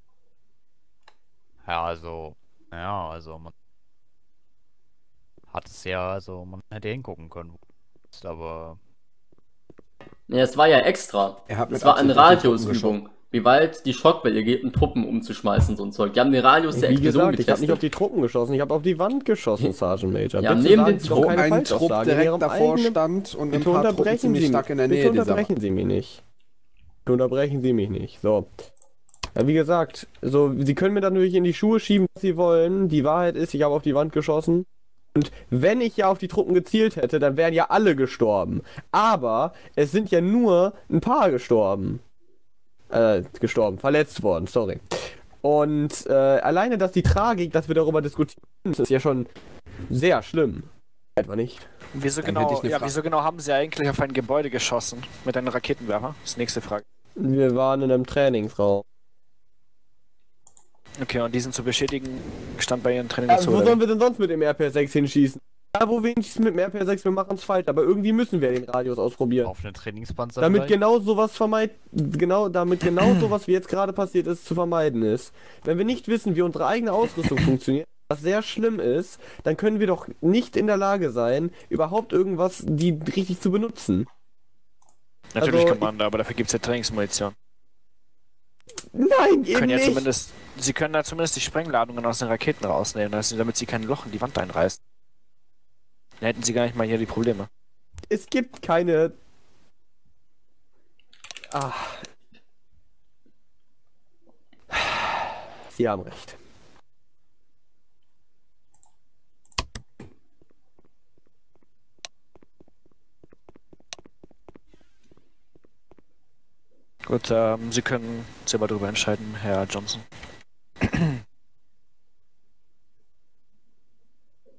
Ja, also, ja, also man hat es ja, also man hätte hingucken können, aber Nee, es war ja extra. Er hat Es war eine Radiusübung. Wie weit die Schockwelle geht, um Truppen umzuschmeißen, so ein Zeug. Die haben den Radius der Wie Explosion gesagt, ich habe nicht auf getestet. die Truppen geschossen, ich habe auf die Wand geschossen, Sergeant Major. Ja, Bitte neben den Truppen- Wo keine ein Trupp direkt davor stand und ein paar Truppen unterbrechen ziemlich Sie stark in der Bitte Nähe dieser unterbrechen Sie mich nicht. Unterbrechen Sie mich nicht. So. Ja, wie gesagt, so, Sie können mir dann natürlich in die Schuhe schieben, was Sie wollen. Die Wahrheit ist, ich habe auf die Wand geschossen. Und wenn ich ja auf die Truppen gezielt hätte, dann wären ja alle gestorben. Aber es sind ja nur ein paar gestorben. Äh, gestorben, verletzt worden, sorry. Und äh, alleine, dass die Tragik, dass wir darüber diskutieren, ist ja schon sehr schlimm. Etwa nicht. Wieso Dann genau, eine ja, wieso genau haben Sie eigentlich auf ein Gebäude geschossen mit einem Raketenwerfer? Das ist die nächste Frage. Wir waren in einem Trainingsraum. Okay, und die sind zu beschädigen, stand bei Ihren Training Ja, dazu, wo sollen wir denn sonst mit dem RPR6 hinschießen? Da, wo wir hinschießen mit dem RPR6, wir machen es falsch, aber irgendwie müssen wir den Radius ausprobieren. auf einen Trainingspanzer Damit vielleicht? genau sowas vermeid genau, damit genau sowas wie jetzt gerade passiert ist, zu vermeiden ist. Wenn wir nicht wissen, wie unsere eigene Ausrüstung funktioniert, was sehr schlimm ist, dann können wir doch nicht in der Lage sein, überhaupt irgendwas die richtig zu benutzen. Natürlich, also- Commander, aber dafür gibt es ja Trainingsmunition. Nein, eben können ja nicht. zumindest, Sie können ja zumindest die Sprengladungen aus den Raketen rausnehmen, also damit sie kein Loch in die Wand einreißen. Dann hätten Sie gar nicht mal hier die Probleme. Es gibt keine. Ah. Sie haben recht. Gut, ähm, Sie können selber darüber entscheiden, Herr Johnson.